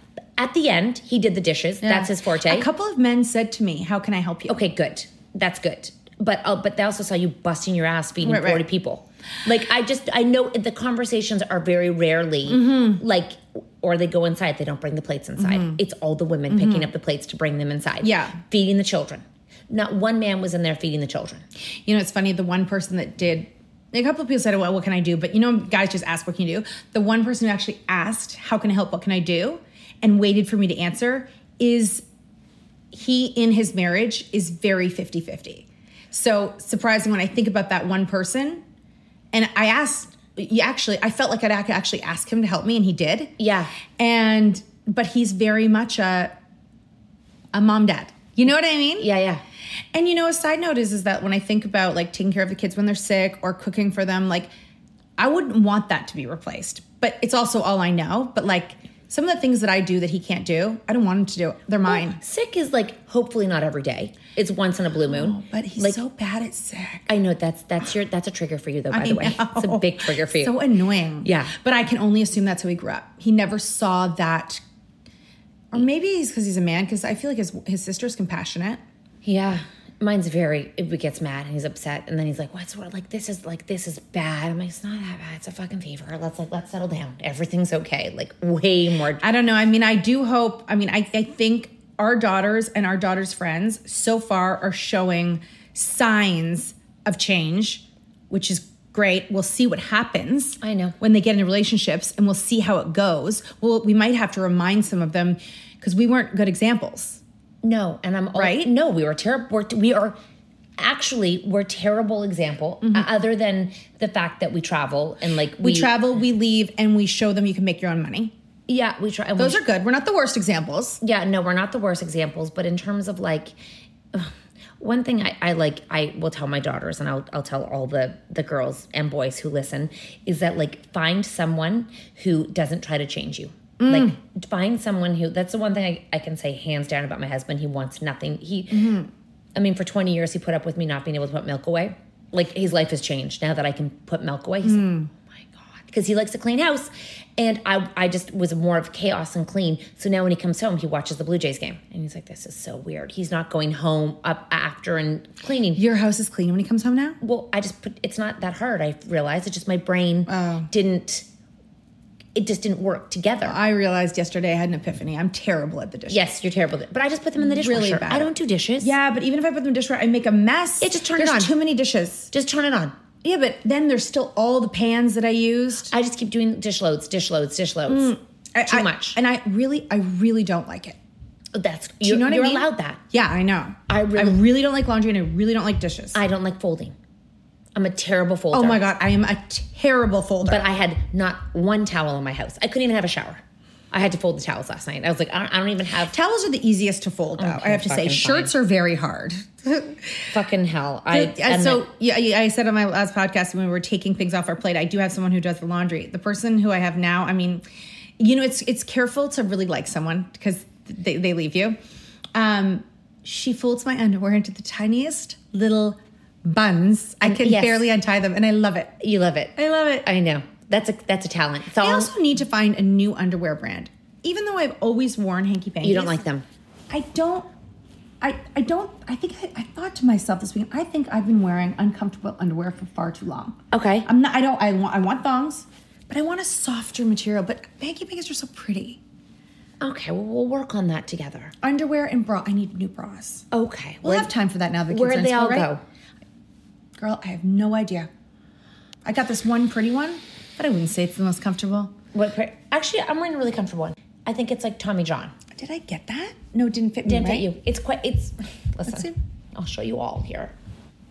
at the end he did the dishes that's his forte A couple of men said to me, "How can I help you?" okay good that's good but uh, but they also saw you busting your ass feeding Right, right. 40 people like i just i know the conversations are very rarely Mm-hmm. like or they go inside they don't bring the plates inside it's all the women picking up the plates to bring them inside Mm-hmm. Yeah. feeding the children not one man was in there feeding the children You know, it's funny. The one person that did. A couple of people said, "Well, what can I do?" But you know, guys just ask, "What can you do?" The one person who actually asked, "How can I help? What can I do?" and waited for me to answer is he in his marriage is very 50-50. So surprising when I think about that one person, and I asked. You actually, I felt like I'd ac- actually ask him to help me, and he did. Yeah. And but he's very much a a mom dad. You know what I mean? yeah yeah And you know, a side note is is that when I think about like taking care of the kids when they're sick or cooking for them, like I wouldn't want that to be replaced. but it's also all I know. But like some of the things that I do that he can't do, I don't want him to do. Oh, They're mine. sick is like hopefully not every day. It's once in a blue moon. Oh, but he's like, so bad at sick. I know that's that's your that's a trigger for you though. By I the way, know. it's a big trigger for you. So annoying. Yeah. But I can only assume that's how he grew up. He never saw that. Or maybe he's because he's a man, because I feel like his, his sister's compassionate. Yeah. Mine's very, it gets mad and he's upset. And then he's like, what's what? Like, this is like, this is bad. I'm like, it's not that bad. It's a fucking fever. Let's like, let's settle down. Everything's okay. Like, way more. I don't know. I mean, I do hope, I mean, I, I think our daughters and our daughters' friends so far are showing signs of change, which is great. We'll see what happens. I know. When they get into relationships and we'll see how it goes. Well, we might have to remind some of them because we weren't good examples. No. And I'm all, Right? No, we were terrible. We're, we are actually, we're terrible example uh, other than the fact that we travel and like, Mm-hmm. We, travel, we leave, and we show them you can make your own money. Yeah. We try. Those we, are good. We're not the worst examples. yeah no we're not the worst examples but in terms of like one thing I, I like i will tell my daughters and I'll, I'll tell all the the girls and boys who listen is that like find someone who doesn't try to change you like find someone who that's the one thing I, I can say hands down about my husband he wants nothing he i mean for 20 years he put up with me not being able to put milk away like his life has changed now that i can put milk away he's like, Hmm. "Oh because he likes to clean house. And I, I just was more of chaos and clean. So now when he comes home, he watches the Blue Jays game. And he's like, this is so weird. He's not going home up after and cleaning. Your house is clean when he comes home now? well, I just put, it's not that hard. I realized it's just my brain didn't, it just didn't work together. Oh. I realized yesterday I had an epiphany. I'm terrible at the dishes. yes, you're terrible. But I just put them in the dishwasher. Really bad. I don't do dishes. Yeah, but even if I put them in the dishwasher, I make a mess. Yeah, just turn There's it on. too many dishes. Just turn it on. Yeah, but then there's still all the pans that I used. I just keep doing dish loads, dish loads, dish loads. Mm. I, Too I- much. And I really, I really don't like it. That's, Do you know what I you're mean? allowed that. Yeah, I know. I really- don't like laundry and I really don't like dishes. I don't like folding. I'm a terrible folder. oh my God, I am a terrible folder. But I had not one towel in my house. I couldn't even have a shower. I had to fold the towels last night. I was like, I don't, I don't even have Towels are the easiest to fold, though. I have to say, fucking shirts are very hard. fucking hell. I I- and so the- yeah, yeah, I said on my last podcast when we were taking things off our plate, I do have someone who does the laundry. The person who I have now, I mean, you know, it's it's careful to really like someone because they, they leave you. Um, she folds my underwear into the tiniest little buns. I can yes. barely untie them, and I love it. you love it. I love it. I know that's a that's a talent. It's all, I also need to find a new underwear brand. Even though I've always worn hanky panky, you don't like them. I don't. I, I don't. I think I, I thought to myself this weekend. I think I've been wearing uncomfortable underwear for far too long. Okay. I'm not. I don't. I want. I want thongs, but I want a softer material. But baggy pants are so pretty. Okay, well we'll work on that together. Underwear and bra. I need new bras. Okay, We'll have time for that now. That the kids Where are in they school, all right? go? Girl, I have no idea. I got this one pretty one, but I wouldn't say it's the most comfortable. What? pra- Actually, I'm wearing a really comfortable one. I think it's like Tommy John. Did I get that? No, it didn't fit me. Didn't right? fit you. It's quite. It's listen. see. I'll show you all here.